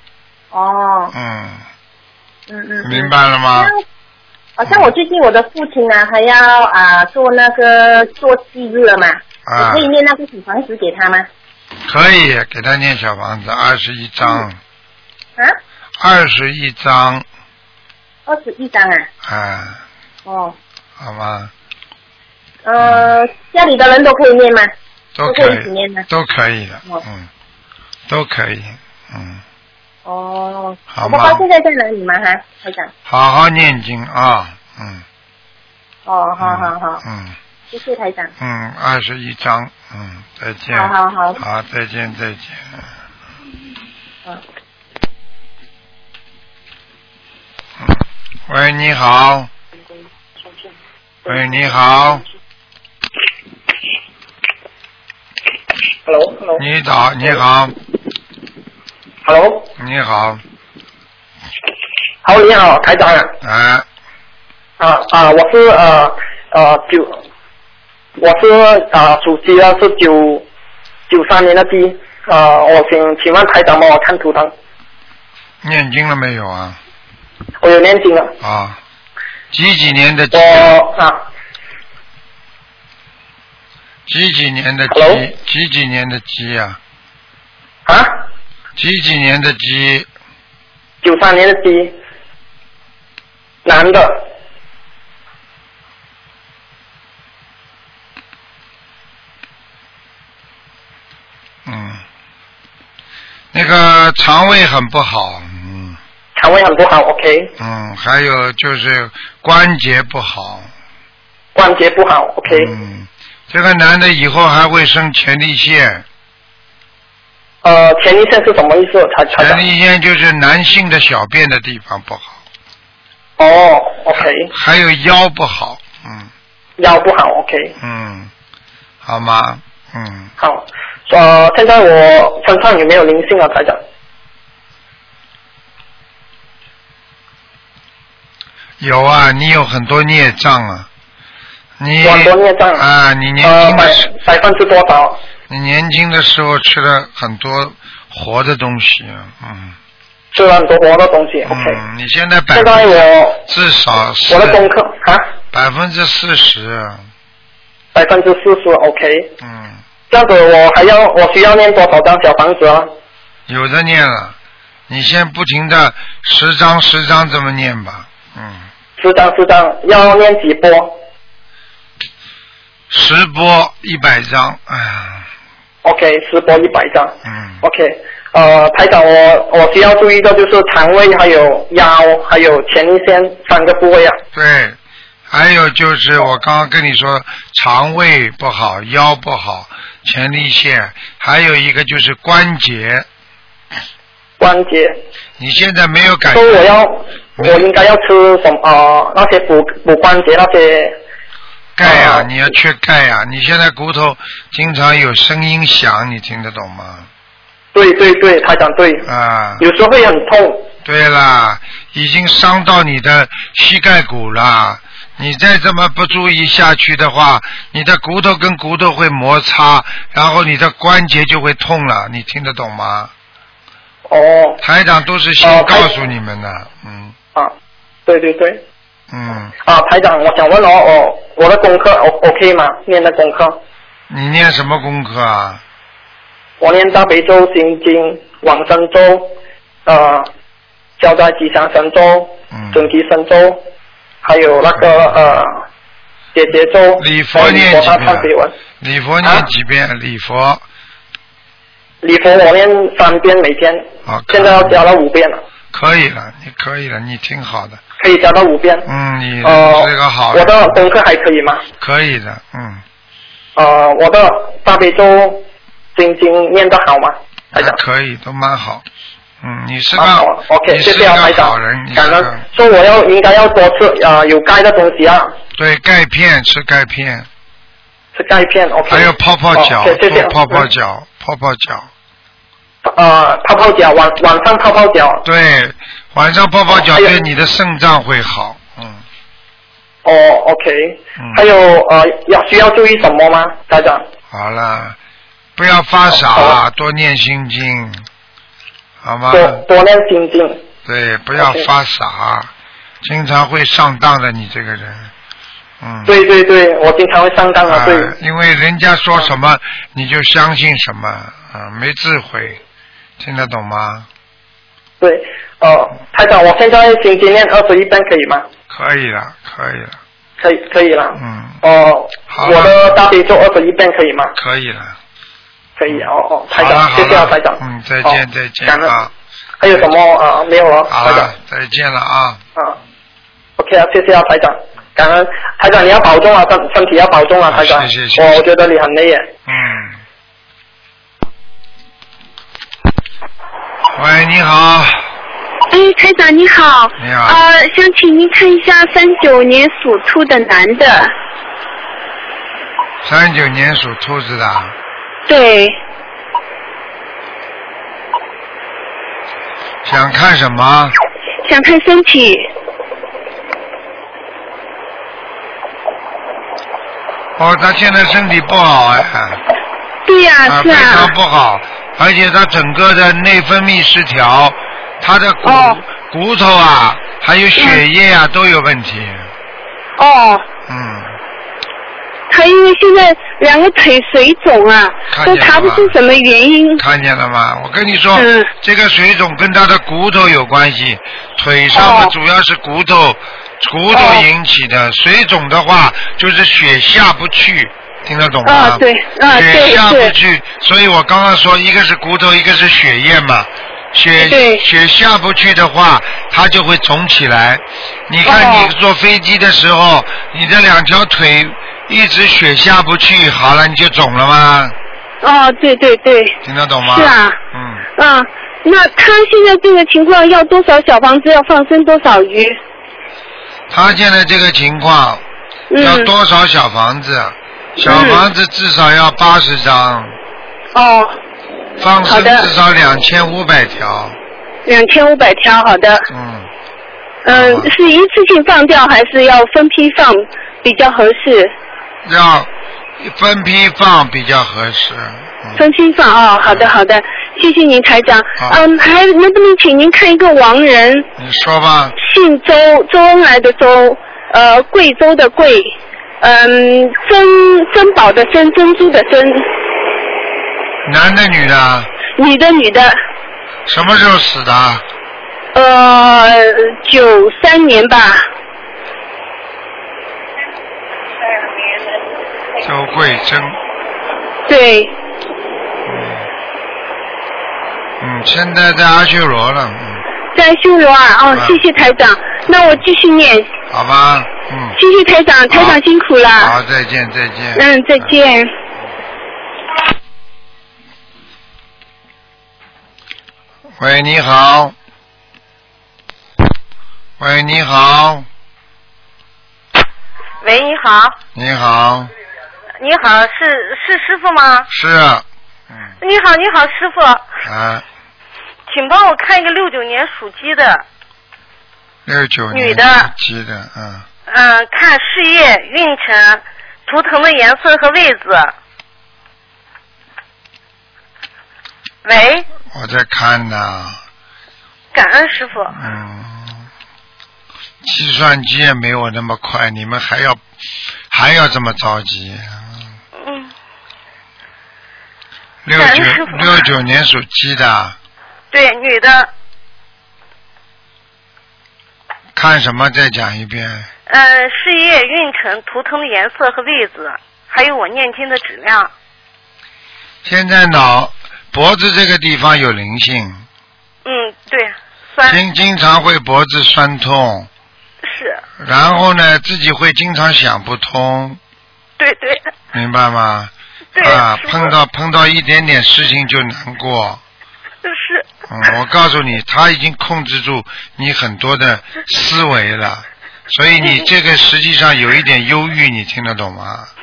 哦，嗯，嗯嗯。嗯明。白了吗？像好像我最近我的父亲呢，还要啊做那个做忌日了嘛，啊我可以念那个小房子给他吗？可以给他念小房子二十一章，啊，二十一章，二十一张啊，啊，哦，好吗？呃，家里的人都可以念吗？嗯都都可以可一起念以的，都可以的哦，嗯，都可以，嗯，哦，好我吗不知道现在在哪里吗？哈，台长。好好念经啊，嗯，哦，好好好，嗯谢谢台长。嗯，二十一章，嗯，再见，好好好好，再见，再见。嗯喂，你好。喂，你好， Hello，Hello，Hello，你早，你好，你好，好，你好，台长啊，哎，啊啊，我是呃呃九，我是啊属鸡的，是九九三年的鸡，啊，我请请问台长帮我看图腾，念经了没有啊？我有念经了，啊，几几年的鸡？我啊几几年的 Hello？鸡？几几年的鸡呀、啊几几年的鸡？九三年的鸡，男的，呃，嗯肠胃很不好，嗯肠胃很不好，OK，嗯，还有就是关节不好，关节不好，OK，、嗯，这个男的以后还会生前列腺，呃，前列腺是什么意思？才才前列腺就是男性的小便的地方不好，哦，OK，还有腰不好，嗯腰不好，OK，嗯，好吗？嗯，好，呃，现在我身上有没有灵性啊，台长？有啊，你有很多孽障啊，你我很多孽障啊，你年呃，轻百的时、百分之多少？你年轻的时候吃了很多活的东西啊，嗯吃了很多活的东西，OK，、嗯，你现在百现在我至少是我的功课啊，百分之四十，百分之四十，OK，嗯，这样子我还要我需要念多少张小房子啊？有的念了，你先不停的十张十张这么念吧，嗯，十张十张，要念几波十波一百张，哎， ？OK，十波一百张嗯， ，OK。呃，台长，我我需要注意的就是肠胃、还有腰、还有前列腺三个部位啊。对，还有就是我刚刚跟你说肠胃不好，腰不好，前列腺，还有一个就是关节，关节，你现在没有感所以我觉，要，我应该要吃什么？呃，那些补补关节那些，钙啊，哦你要缺钙啊，你现在骨头经常有声音响，你听得懂吗？对对对，台长对，啊，有时候会很痛，对啦，已经伤到你的膝盖骨啦。你再这么不注意下去的话，你的骨头跟骨头会摩擦，然后你的关节就会痛了。你听得懂吗？哦，台长都是先哦告台诉你们的，嗯啊，对对对，嗯，啊，台长，我想问哦，我我的功课 O OK 吗？念的功课，你念什么功课啊？我念大悲咒、心经、往生咒，呃，消灾吉祥神咒、嗯准提神咒，还有那个呃解结咒，礼佛念几大遍啊忏悔文，礼佛啊念几遍？礼佛，礼佛我念三遍每天，好，现在要加到五遍了，哦可以了，你可以了，你挺好的，可以加到五遍。嗯，你呃是个好，我人，的功课还可以吗？可以的，嗯，呃，我的大悲咒、心经念得好吗？台还长。可以，都蛮好。嗯，你是个、啊好，OK，你谢是谢个啊，台好长人，你，是感个恩。说我要应该要多吃啊、呃有钙的东西啊，对钙片吃钙片，吃钙片，OK。还有泡泡哦、脚，谢谢谢谢多泡泡脚，泡泡脚。嗯呃，泡泡脚，晚晚上泡泡脚。对，晚上泡泡脚哦还有对你的肾脏会好。嗯，哦，OK、嗯还有呃，要需要注意什么吗，台长？好了，不要发傻好了，啊多念心经，好吗？多多练心经。对，不要发傻，经常会上当的你这个人。嗯。对对对，我经常会上当啊，啊对。，因为人家说什么你就相信什么，啊，没智慧，听得懂吗？对，呃，台长，我现在星期练二十一遍可以吗？可以了，可以了，可以，可以啦。嗯，哦、好我了的大悲咒二十一遍可以吗？可以了。可以，哦哦，好台了长，好谢谢啊，了台长。嗯，再好见，再见感恩。啊，还有什么啊？没有了，好台长了。，再见了啊。啊，OK 啊，谢谢啊，台长。感恩台长，你要保重啊，身身体要保重啊，啊台长。谢谢谢谢我我觉得你很累耶。嗯。喂，你好，哎，台长你好。你好呃，想请您看一下三九年属兔的男的。三九年属兔子的，对，想看什么？想看身体。哦，他现在身体不好哎。对呀、啊，是非常啊。不好，而且他整个的内分泌失调，他的骨、哦嗯骨头啊，还有血液啊、都有问题。哦，嗯，他因为现在两个腿水肿啊，看见都了查不出什么原 因。看见了吗？我跟你说，嗯这个水肿跟他的骨头有关系，腿上的哦主要是骨头，骨头哦引起的。水肿的话，就是血下不去。听得懂吗？啊对啊血对下不对去，所以我刚刚说，一个是骨头，一个是血液嘛。血对血下不去的话，它就会肿起来。你看哦你坐飞机的时候，你的两条腿一直血下不去，好了你就肿了吗？哦，对对对，听得懂吗？是啊。嗯，啊，那他现在这个情况要多少小房子要放生多少鱼？他现在这个情况，嗯，要多少小房子？小房子至少要八十张，哦，放好生的至少两千五百条。两千五百条，好的。嗯，嗯、好是一次性放掉还是要分批放比较合适？要分批放比较合适。嗯、分批放哦，好的好的，谢谢您台长。好嗯，还能不能请您看一个亡人，你说吧，姓周，周恩来的周，呃，贵州的贵，嗯，珍珍宝的珍，珍珠的珍，男的女的啊？女的女的，什么时候死的啊？呃，九三年吧，周桂珍。对，嗯，现在在阿修罗了。嗯，在修罗啊，哦嗯，谢谢台长，那我继续念，好吧，嗯，谢谢台长，台长辛苦好，了，再见，再见。嗯，再见。喂，你好。喂，你好，喂，你好，你好，你好，是是师傅吗？是，嗯，你好，你好，师傅，啊，请帮我看一个六九年属鸡的，六九年女的鸡的，嗯，嗯、看事业、运程、图腾的颜色和位置。喂，我在看呢、感恩师傅。嗯，计算机也没我那么快，你们还要还要这么着急？嗯，六感恩九师傅六九年属鸡的，对，女的，看什么？再讲一遍。嗯、事业、运程、图腾的颜色和位置，还有我念经的质量。现在脑脖子这个地方有灵性，嗯，对，酸经经常会脖子酸痛，是，然后呢自己会经常想不通，对对明白吗？对，啊，师傅碰到碰到一点点事情就难过。是。嗯，我告诉你，他已经控制住你很多的思维了，所以嗯你这个实际上有一点忧郁，你听得懂吗？